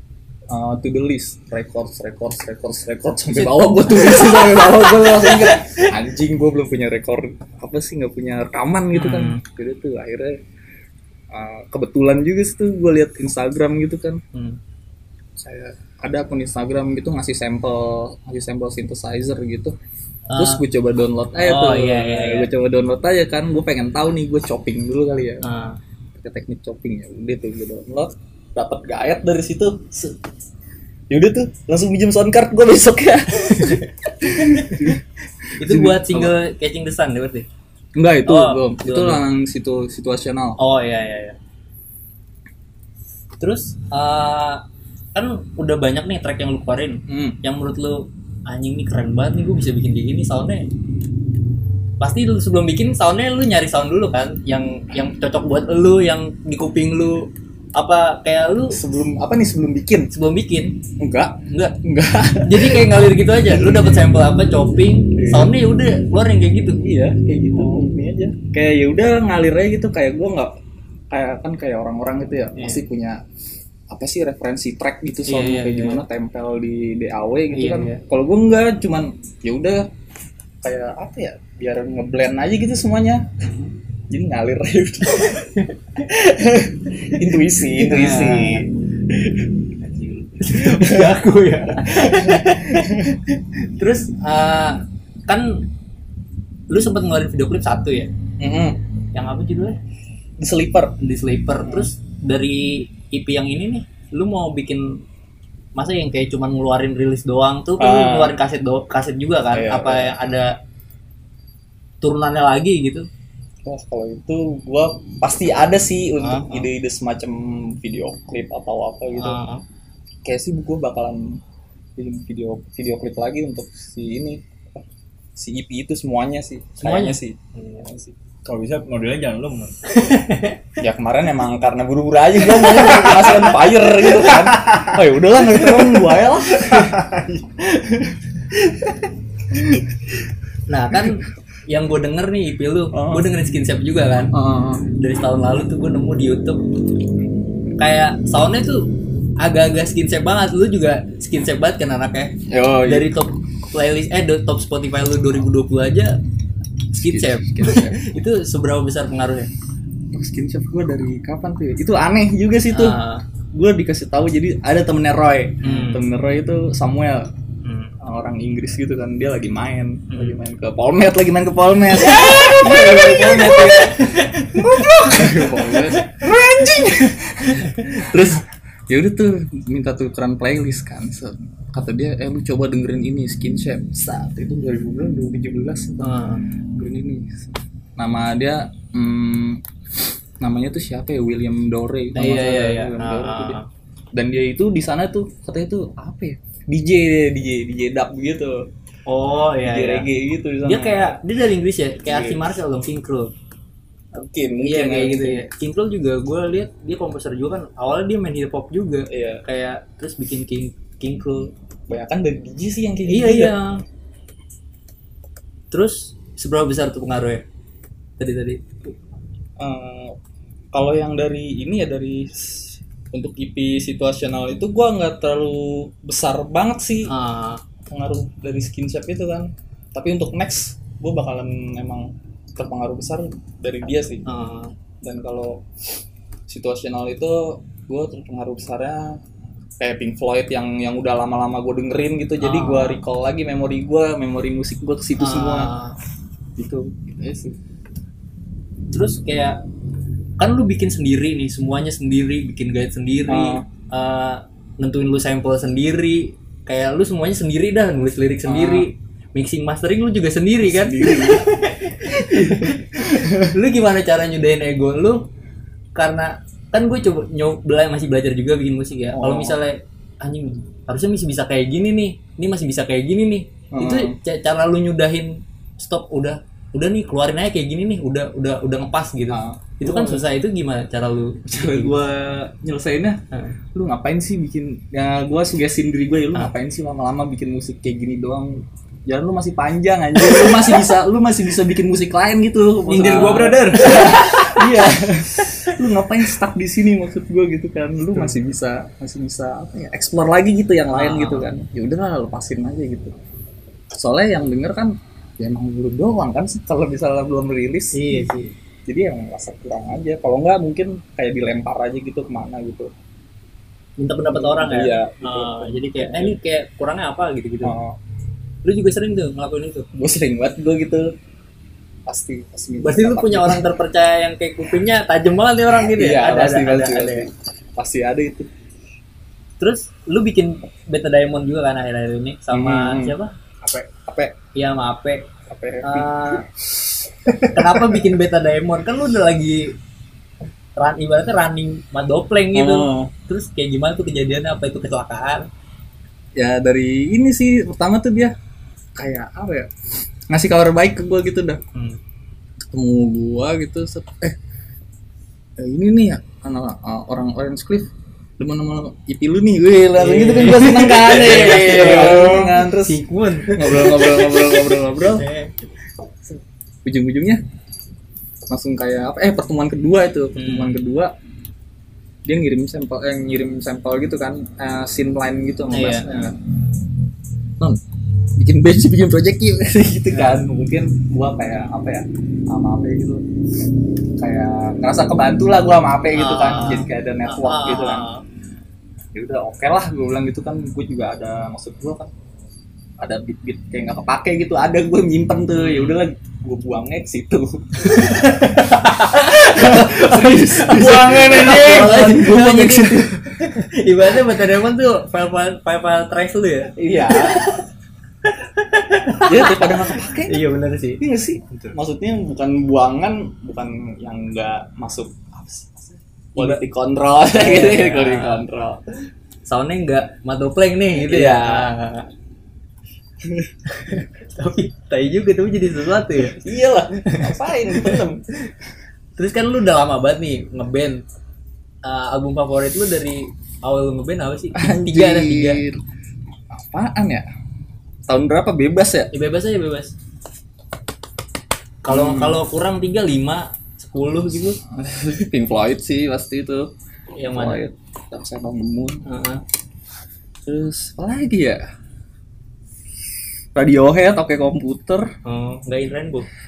uh, to the list. Records records records records. Sampai bawah gue tulis sih sampai bawah gue langsung inget anjing gue belum punya record apa sih nggak punya rekaman gitu kan. Jadi tuh akhirnya uh, kebetulan juga sih tuh gue liat Instagram gitu kan. Hmm. saya ada akun Instagram gitu ngasih sampel ngasih sampel synthesizer gitu. Ah. terus gue coba download aja Oh, tuh. iya, iya, iya. gue coba download aja kan. Gue pengen tahu nih gue chopping dulu kali ya. Ah. pakai teknik chopping ya udah tuh gue download dapat gayat dari situ. Se- ya udah tuh langsung pinjam sound card gue besok ya. Itu buat single Catching the Sun ya berarti? Enggak itu Oh, belum. itu belum. lang situ situasional. Oh iya iya iya. Terus eh, kan udah banyak nih track yang lu keluarin. Hmm. yang menurut lu anjing nih keren banget nih gue bisa bikin kayak gini soundnya. Pasti lu sebelum bikin soundnya lu nyari sound dulu kan yang yang cocok buat lu yang di kuping lu apa kayak lu sebelum apa nih sebelum bikin? Sebelum bikin? Enggak. Enggak. Enggak. Jadi kayak ngalir gitu aja. Lu dapet sampel apa chopping Iya. soundnya ya udah keluar yang kayak gitu. Iya kayak gitu. Ini aja. Kayak ya udah ngalir aja gitu. Kayak gue nggak kayak kan kayak orang-orang gitu ya Iya. pasti punya apa sih referensi track gitu Iya, sound iya, kayak iya. gimana tempel di DAW gitu Iya, kan. iya. kalau gue enggak cuman ya udah kayak apa ya biar ngeblend aja gitu semuanya jadi ngalir. Udah. intuisi. Intuisi aku ya. Terus eh, kan lu sempat ngeluarin video klip satu ya? Mm-mm. yang apa judulnya? Di sleeper. Di sleeper. Terus dari IP yang ini nih lu mau bikin masa yang kayak cuman ngeluarin rilis doang tuh kan lu Ah. ngeluarin kaset do kaset juga kan? Iya, apa iya. yang ada turunannya lagi gitu Wah kalau itu gua pasti ada sih untuk Ah, ah. ide-ide semacam video klip atau apa gitu. Ah, Kayak sih gue bakalan bikin video video klip lagi untuk si ini si EP itu semuanya sih. Semuanya? Sih. Iya. Kayaknya sih. Kalau bisa modelnya jangan lu. Ya kemarin emang karena buru-buru aja gue mau masih on fire gitu kan. Oh ya udahlah nggak terlalu gue ya lah. nah kan yang gue denger nih IP lu Oh. gue dengerin skin juga kan Ah, dari tahun lalu tuh gue nemu di YouTube kayak soundnya tuh agak-agak skin banget lu juga skin banget kan anaknya Yo, dari top playlist eh do- top Spotify lu 2020 aja skin itu seberapa besar pengaruhnya skin shop gue dari kapan tuh? ya? Itu aneh juga sih tuh. Ah, Gue dikasih tahu jadi ada temennya Roy. Hmm. Temennya Roy itu Samuel. Hmm. orang Inggris gitu kan dia lagi main Hmm. lagi main ke Polmed lagi main ke Polmed anjing. Terus ya udah tuh minta tukeran playlist kan So, kata dia eh lu coba dengerin ini skin shape. Saat itu 2017 Ah, dengerin ini. Nama dia hmm, namanya tuh siapa ya? William Dore kalau iya iya iya. William Ah, Dore ah, dia. ah. dan dia itu di sana tuh katanya tuh apa ya DJ DJ DJ dub gitu. Oh iya, DJ iya. reggae gitu di sana. Dia kayak dia dari Inggris ya? Kayak Archie Iya. Marshall dong King Krul mungkin iya mungkin kayak ya. gitu ya. King Krul juga gue lihat dia komposer juga kan. Awalnya dia main hip hop juga. Iya. Kayak terus bikin King King Krul banyak kan dari DJ sih yang kayak iya gitu iya. Terus seberapa besar tuh pengaruhnya? Tadi tadi. Eh, kalau yang dari ini ya dari untuk IP situasional itu gua nggak terlalu besar banget sih. Ah. Pengaruh dari skin shape itu kan. Tapi untuk next gua bakalan emang terpengaruh besar dari dia sih. Ah. Dan kalau situasional itu gue terpengaruh besarnya kayak Pink Floyd yang yang udah lama-lama gue dengerin gitu. Jadi Ah. gue recall lagi memori gue memori musik gue ke situ semua. Ah. gitu. Gitu sih. Terus kayak kan lu bikin sendiri nih semuanya sendiri bikin guide sendiri eh, nentuin lu sampel sendiri kayak lu semuanya sendiri dah nulis lirik sendiri mixing mastering lu juga sendiri kan? Lu gimana cara nyudahin ego lu? Karena kan gue coba nyoba masih belajar juga bikin musik ya. Kalau Oh. misalnya anjing harusnya masih bisa kayak gini nih ini masih bisa kayak gini nih. Hmm. itu ca- cara lu nyudahin stop udah udah nih keluarin aja kayak gini nih udah udah udah ngepas gitu. Ah. itu kan susah itu gimana cara lu cara gue nyelesainnya? Ah. lu ngapain sih bikin? Ya gue sugesin diri gue ya lu ngapain sih lama-lama bikin musik kayak gini doang? Jalan lu masih panjang aja lu masih bisa lu masih bisa bikin musik lain gitu. Nyindir gua brother. iya. Lu ngapain stuck di sini maksud gue gitu kan. Lu masih bisa masih bisa apa ya explore lagi gitu yang lain Ah. gitu kan. Ya udahlah lepasin aja gitu. Soalnya yang denger kan ya emang lu doang kan kalau misalnya belum rilis. Iya sih jadi yang merasa kurang aja. Kalau enggak mungkin kayak dilempar aja gitu ke mana gitu. Minta pendapat orang ya? Iya, Ah, jadi kayak eh, ini kayak kurangnya apa? gitu gitu oh, lu juga sering tuh ngelakuin itu? Gue sering banget gue gitu. Pasti pasti berarti lu punya gitu. orang terpercaya yang kayak kupingnya tajam banget nih orang gitu ya? Iya ada, pasti ada, pasti ada, pasti. ada. ya. pasti ada itu. Terus lu bikin beta diamond juga kan akhir-akhir ini sama Hmm. siapa apa apa iya sama Ape. Happy. Ah, kenapa bikin beta diamond? Kan lu udah lagi run ibaratnya running madopleng gitu. Oh. terus kayak gimana tuh kejadiannya? Apa itu kecelakaan? Ya dari ini sih pertama tuh dia kayak apa ya? Ngasih kabar baik ke gue gitu dah. Hmm. ketemu gua gitu eh eh, ini nih ya anak uh, orang Orange Cliff demen sama IP lu nih gue langsung gitu kan gue seneng kan ya kan terus Sikun ngobrol-ngobrol ngobrol-ngobrol ngobrol Eh, ujung-ujungnya langsung kayak apa eh pertemuan kedua itu pertemuan kedua. Dia ngirim sampel eh, ngirim sampel gitu kan eh, scene line gitu sama Iya. kan. non bikin band sih bikin project yuk gitu kan mungkin gua kayak apa ya sama apa gitu. Kayak ngerasa kebantu lah gua sama apa gitu kan Ah. jadi kayak ada network ah, gitu kan. Ya udah oke lah gue bilang gitu kan gue juga ada maksud gue kan ada beat beat kayak nggak kepake gitu ada gue nyimpen tuh. Ya udahlah gue buangnya ke situ. Buangan anjing. gue buangnya ke situ. ibaratnya diamond tuh file file file, file tracks lu ya? Iya ya daripada nggak kepake iya benar sih. Iya sih? Maksudnya bukan buangan bukan yang nggak masuk. Maksudnya? quality control. Gitu Iya. quality control. Soundnya nggak madopleng nih gitu Iya. ya. Tapi tai juga tapi jadi sesuatu ya. Iyalah ngapain terus kan lu udah lama banget nih ngeband. Uh, album favorit lu dari awal lu ngeband apa sih? Tiga ada tiga? Apaan ya tahun berapa? Bebas ya? Ya bebas aja bebas. Kalau kalau kurang tiga lima sepuluh gitu. Pink Floyd sih pasti itu. Yang mana? Floyd. Dark Side of the Moon Heeh. terus apa lagi ya? Radiohead oke komputer. Oh nggak in rainbow?